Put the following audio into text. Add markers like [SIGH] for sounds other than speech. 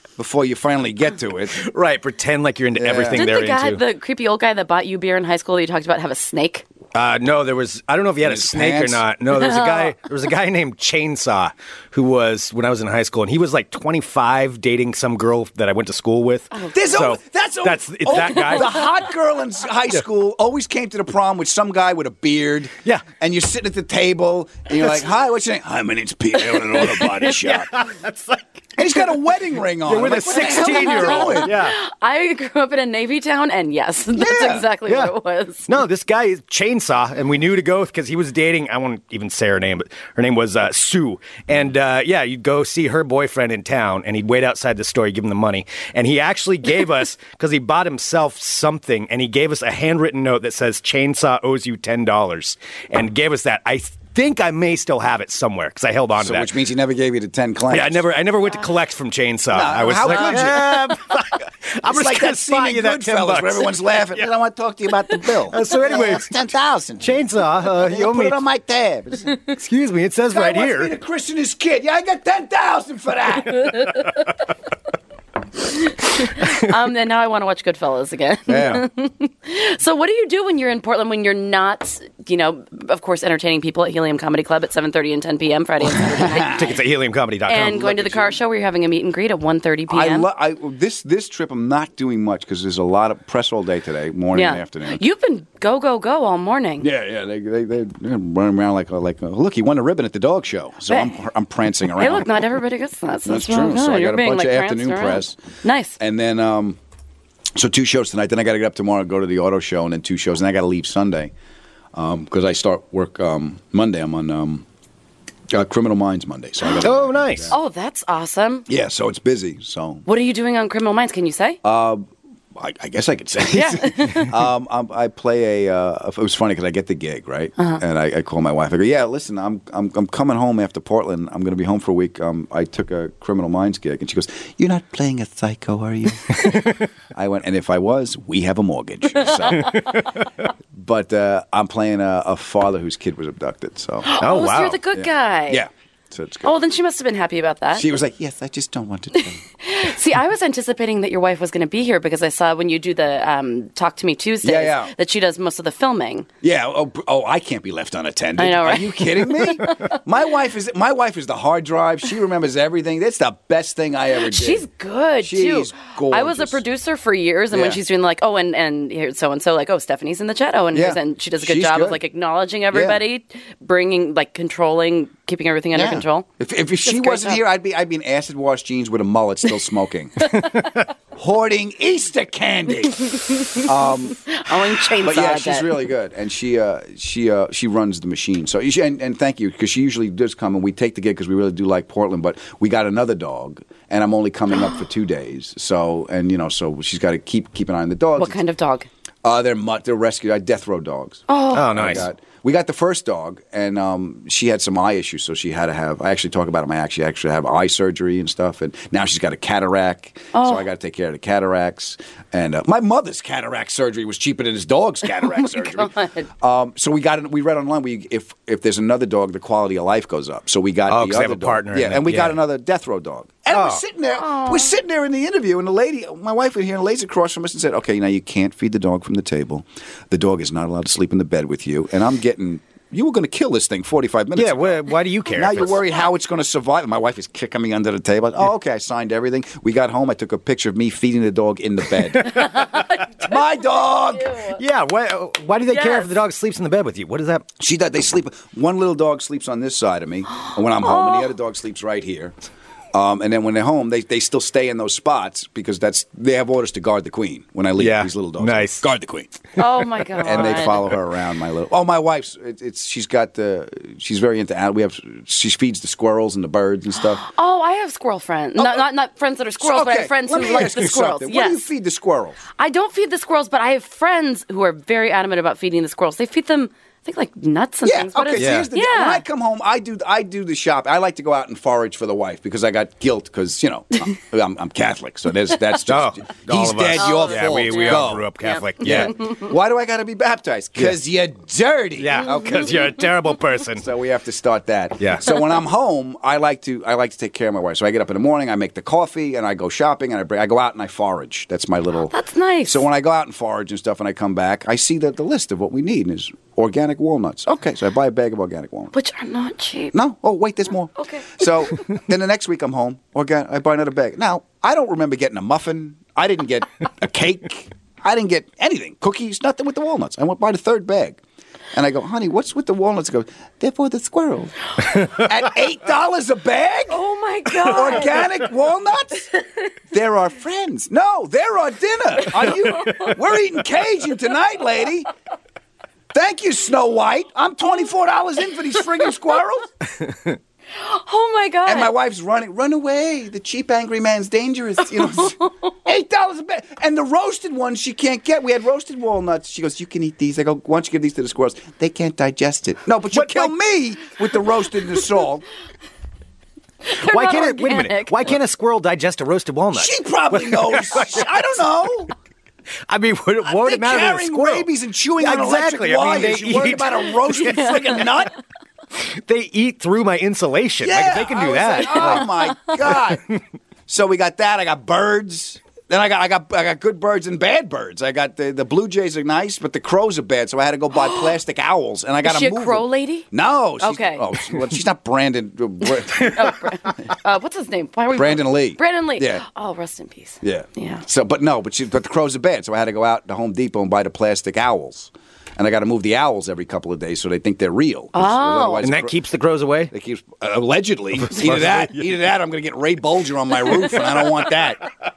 before you finally get to it. Right. Pretend like you're into everything Did they're the guy, into. the creepy old guy that bought you beer in high school that you talked about, have a snake? Uh, no, there was. I don't know if he had a His snake pants? or not. No, there was a guy. There was a guy named Chainsaw, who was when I was in high school, and he was like 25, dating some girl that I went to school with. There's So, al- that's al- that's it's al- that guy. The hot girl [LAUGHS] in s- high school always came to the prom with some guy with a beard. Yeah. and you're sitting at the table and you're like, "Hi, what's your name?" Hi, my name's Peter. I own an [LAUGHS] auto body shop. that's like And he's got a wedding ring on. you're I'm with like, a "What the hell are you 16 year doing?" [LAUGHS] old. Yeah. I grew up in a Navy town, and yes, [LAUGHS] that's Yeah, exactly yeah. what it was. No, this guy is chainsaw, and we knew to go because he was dating. I won't even say her name, but her name was uh, Sue. And uh, yeah, you'd go see her boyfriend in town, and he'd wait outside the store, you'd give him the money, and he actually gave us because he bought himself something, and he gave us a handwritten note that says "Chainsaw owes you ten dollars," and gave us that. I think I may still have it somewhere because I held on to So, that. which means he never gave you the ten clams. yeah, I never, I never went to collect from Chainsaw. I was how like, could you? [LAUGHS] "Eh, I'm It's just like gonna that scene spot in you that ten Goodfellas bucks. where everyone's laughing. [LAUGHS] I want to talk to you about the bill. Uh, so anyway- it's ten thousand. Chainsaw, uh, [LAUGHS] you owe Put me. it on my tab. [LAUGHS] It's- Excuse me, it says guy right wants here. me to christen his kid. Yeah, I got ten thousand for [LAUGHS] that. Um, and now I want to watch Goodfellas again. yeah. So, what do you do when you're in Portland when you're not, you know, of course, entertaining people at Helium Comedy Club at 7:30 and 10 p.m. Friday and [LAUGHS] Saturday night, Tickets at heliumcomedy.com. and going to the car show where you're having a meet and greet at 1:30 [LAUGHS] I, p.m. lo- I this this trip I'm not doing much because there's a lot of press all day today, morning and afternoon. You've been go go go all morning. yeah, yeah, they they they they're running around like like uh, look, he won a ribbon at the dog show, so I'm [LAUGHS] I'm prancing around. Hey, look, not everybody gets that. So That's that's really true. So good. I You're got a being, bunch like, of pranced afternoon around. press. Nice. and then um, so two shows tonight. Then I got to get up tomorrow, go to the auto show, and then two shows, and I got to leave Sunday because I start work um, Monday. I'm on um, uh, Criminal Minds Monday, so I gotta, Oh, nice. oh, that's awesome. yeah, so it's busy. So What are you doing on Criminal Minds? Can you say? Uh, I, I guess I could say. Yeah. [LAUGHS] um, I'm, I play a. Uh, it was funny because I get the gig right, and I, I call my wife. I go, "Yeah, listen, I'm I'm, I'm coming home after Portland. I'm going to be home for a week. Um, I took a Criminal Minds gig, and she goes, "You're not playing a psycho, are you?" I went, and if I was, we have a mortgage. So. but uh, I'm playing a, a father whose kid was abducted. So Oh, so wow. you're the good guy. yeah, so it's good. Oh, then she must have been happy about that. She was like, "Yes, I just don't want to." Play. See, I was anticipating that your wife was going to be here because I saw when you do the um, Talk to Me Tuesdays Yeah, yeah. that she does most of the filming. Yeah. Oh, oh, I can't be left unattended. I know, right? Are you kidding me? [LAUGHS] my wife is my wife is the hard drive. She remembers everything. That's the best thing I ever did. She's good She's too. I was a gorgeous. producer for years, and Yeah. when she's doing like, oh, and and here's so and so, like, oh, Stephanie's in the chat. Oh, and Yeah. here's, and she does a good She's job good. of like acknowledging everybody, bringing like controlling, keeping everything under Yeah. control. If, if she great wasn't job. here, I'd be I'd be in acid wash jeans with a mullet, still smoking, [LAUGHS] hoarding [LAUGHS] Easter candy. [LAUGHS] um, Owing chainsaw. but yeah, at she's that. really good, and she uh, she uh, she runs the machine. So you should- and, and thank you because she usually does come, and we take the gig because we really do like Portland. But we got another dog, and I'm only coming up for two days. So and you know, so she's got to keep keep an eye on the dogs. What kind of dog? Uh, they're mutt. They're rescue. Uh, death row dogs. Oh, Oh, nice. we got the first dog, and um, she had some eye issues, so she had to have. I actually talk about it. in My act. She actually had eye surgery and stuff, and now she's got a cataract. So I got to take care of the cataracts. And uh, my mother's cataract surgery was cheaper than his dog's cataract surgery. Um, so we got. An, we read online. We if if there's another dog, the quality of life goes up. So we got Oh, the 'cause they have other a dog. partner in Yeah, it, and we got yeah. another death row dog. And Oh. we're sitting there, we're sitting there in the interview, and the lady, my wife was here, and the lady's across from us and said, "Okay, now you can't feed the dog from the table. The dog is not allowed to sleep in the bed with you." And I'm getting, you were going to kill this thing 45 minutes. Yeah, ago. why, why do you care? Now if you're it's- worried how it's going to survive. My wife is kicking me under the table. Oh, okay. I signed everything. We got home. I took a picture of me feeding the dog in the [LAUGHS] bed. My dog. Yeah, why, why do they care Yes. if the dog sleeps in the bed with you? What is that? She does. They sleep. One little dog sleeps on this side of me and when I'm [GASPS] home, Oh. and the other dog sleeps right here. Um, and then when they're home, they, they still stay in those spots because that's they have orders to guard the queen. When I leave, Yeah, these little dogs nice. guard the queen, Oh my god. [LAUGHS] and they follow her around. My little oh, my wife's it, it's she's got the she's very into animals. We have she feeds the squirrels and the birds and stuff. Oh, I have squirrel friends. Not, not not friends that are [GASPS] squirrels, but I Oh. Okay, have friends let who me like ask the you squirrels. something. What Yes. do you feed the squirrels? I don't feed the squirrels, but I have friends who are very adamant about feeding the squirrels. They feed them, I think, like nuts and Yeah, things. okay. What is- so Here's the deal. When I come home, I do I do the shop. I like to go out and forage for the wife because I got guilt because you know [LAUGHS] I'm, I'm, I'm Catholic, so there's that's Oh, [LAUGHS] just he's dead. Your fault. Yeah, we, we all Go. grew up Catholic. Yeah. Yeah. [LAUGHS] Why do I got to be baptized? Because you're dirty. [LAUGHS] Yeah, Okay. because you're a terrible person. So we have to start that. Yeah. So when I'm home, I like to I like to take care of my wife. So I get up in the morning, I make the coffee, and I go shopping, and I bring, I go out and I forage. That's my [GASPS] little. That's nice. So when I go out and forage and stuff, and I come back, I see that the list of what we need is organic walnuts. Okay, so I buy a bag of organic walnuts. which are not cheap. No. Oh, wait, there's more. Okay. So then the next week I'm home. Or got, I buy another bag. Now I don't remember getting a muffin. I didn't get a cake. I didn't get anything. Cookies. Nothing with the walnuts. I went by the third bag, and I go, honey, what's with the walnuts? She Goes, they're for the [LAUGHS] squirrel. At eight dollars a bag. Oh my god. Organic walnuts? They're our friends. No, they're our dinner. Are you? We're eating Cajun tonight, lady. Thank you, Snow White. I'm twenty-four dollars in for these friggin' squirrels. Oh my god. And my wife's running, run away. The cheap angry man's dangerous. [LAUGHS] You know, eight dollars a bag. And the roasted ones she can't get. We had roasted walnuts. She goes, you can eat these. I go, why don't you give these to the squirrels? They can't digest it. No, but you But, kill like- me with the roasted and [LAUGHS] the salt. Why not can't it, wait a minute? organic. Why can't a squirrel digest a roasted walnut? She [LAUGHS] probably knows. I don't know. I mean, what, what would They're it matter to the carrying squirrel? rabies and chewing Yeah, on exactly. electric I mean, wires. they you worried eat- about a [LAUGHS] roasted friggin' nut? They eat through my insulation. like if they can I do was that. like, oh [LAUGHS] my god! So we got that. I got birds. Then I got I got I got good birds and bad birds. I got the, the blue jays are nice, but the crows are bad. So I had to [GASPS] go buy plastic owls, and I got Is she a move crow them. lady? No. She's, Okay. Oh, she- well, she's not uh, Brandon. [LAUGHS] Oh, Bra- uh, what's his name? Why are we Brandon Lee. Brandon Lee. Yeah. Oh, rest in peace. Yeah. Yeah. So, but no, but she, but the crows are bad. So I had to go out to Home Depot and buy the plastic owls, and I got to move the owls every couple of days so they think they're real. Oh. and that keeps the crows away? It keeps uh, [LAUGHS] allegedly either that, either that. I'm going to get Ray Bulger on my roof, and I don't want that.